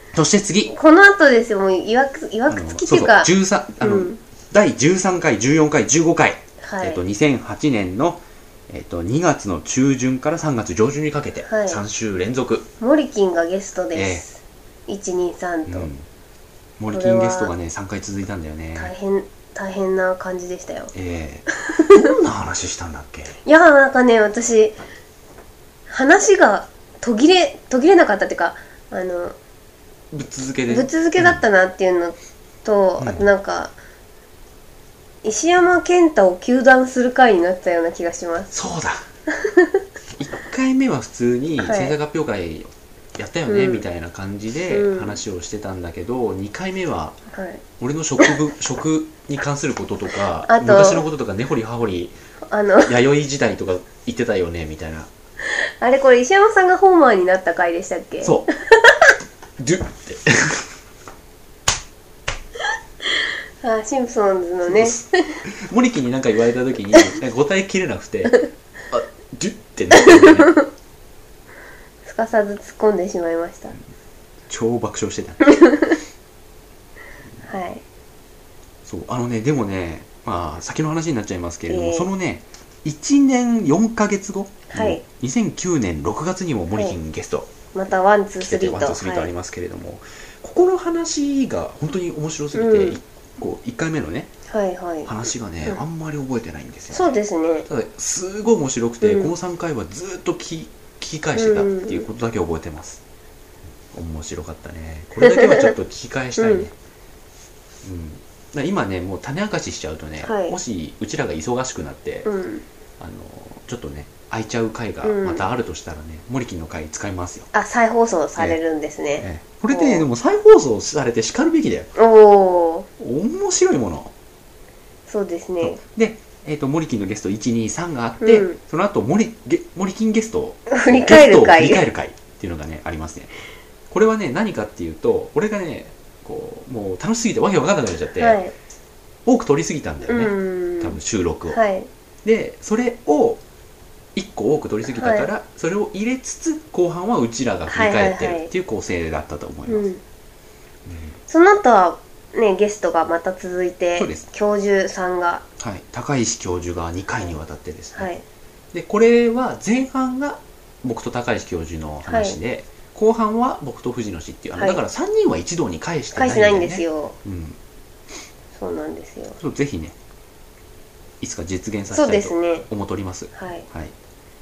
そして次この後ですよもういわくいあわくのつきってそういそううか13あの、うん第13回14回15回、はいえっと2008年のえっと2月の中旬から3月上旬にかけてはい3週連続、モリキンがゲストです、123と、うん、モリキンゲストがね3回続いたんだよね、大変大変な感じでしたよええどんな話したんだっけいやなんかね私話が途切れ途切れなかったっていうかあのぶっ続けでぶっ続けだったなっていうのと、うんあとなんか石山健太を糾弾する回になったような気がしますそうだ1回目は普通にはい制作発表会やったよね、うんみたいな感じでうん話をしてたんだけど、2回目ははい俺の食 部食に関することとかあと昔のこととか根掘り葉掘りあの 弥生時代とか言ってたよねみたいなあれこれ石山さんがホーマーになった回でしたっけそう ドゥってはあシンプソンズのねモリキに何か言われた時 になんか答えきれなくてあジュッって なったんだよねすかさず突っ込んでしまいました超爆笑してたはいそうあのねでもねまあ先の話になっちゃいますけれども、ええそのね1年4ヶ月後、はい2009年6月にもモリキンゲストまたワンツー来てスて、リーワとンツースリーとあはりいますけれども、ここの話が本当に面白すぎて、うんこう1回目のねはいはい話がね、うんあんまり覚えてないんですよ、そうですねただすごい面白くて、うんこの3回はずっと聞き聞き返してたっていうことだけ覚えてます、面白かったねこれだけはちょっと聞き返したいね、ううんん だから今ねもう種明かししちゃうとね、はいもしうちらが忙しくなって、うんあのちょっとね空いちゃう回がまたあるとしたらね、モリキンの回使いますよ、あ再放送されるんですねええこれで、おうね、でも再放送されてしかるべきだよおお面白いもの、そうですねで、えー、とモリキンのゲスト123があって、うんその後モリゲモリキンゲストを 振り返るゲストを振り返回る回っていうのがねありますねこれはね何かっていうと俺がねこうもう楽しすぎてわけわかんなくなっちゃって、はい多く撮りすぎたんだよね、うん多分収録を、はいでそれを1個多く取りすぎたから、それを入れつつ後半はうちらが振り返ってはいはいはるいっていう構成だったと思います、うんその後はねゲストがまた続いてそうです教授さんがうんはい、高石教授が2回にわたってですね、はいでこれは前半が僕と高石教授の話で、後半は僕と藤野氏っていうあの、はいだから3人は一堂に返してない返んしだてないんですよね、ようん、そうなんですよそうぜひねいつか実現さそせうたいでとすね思っておりますはいはい、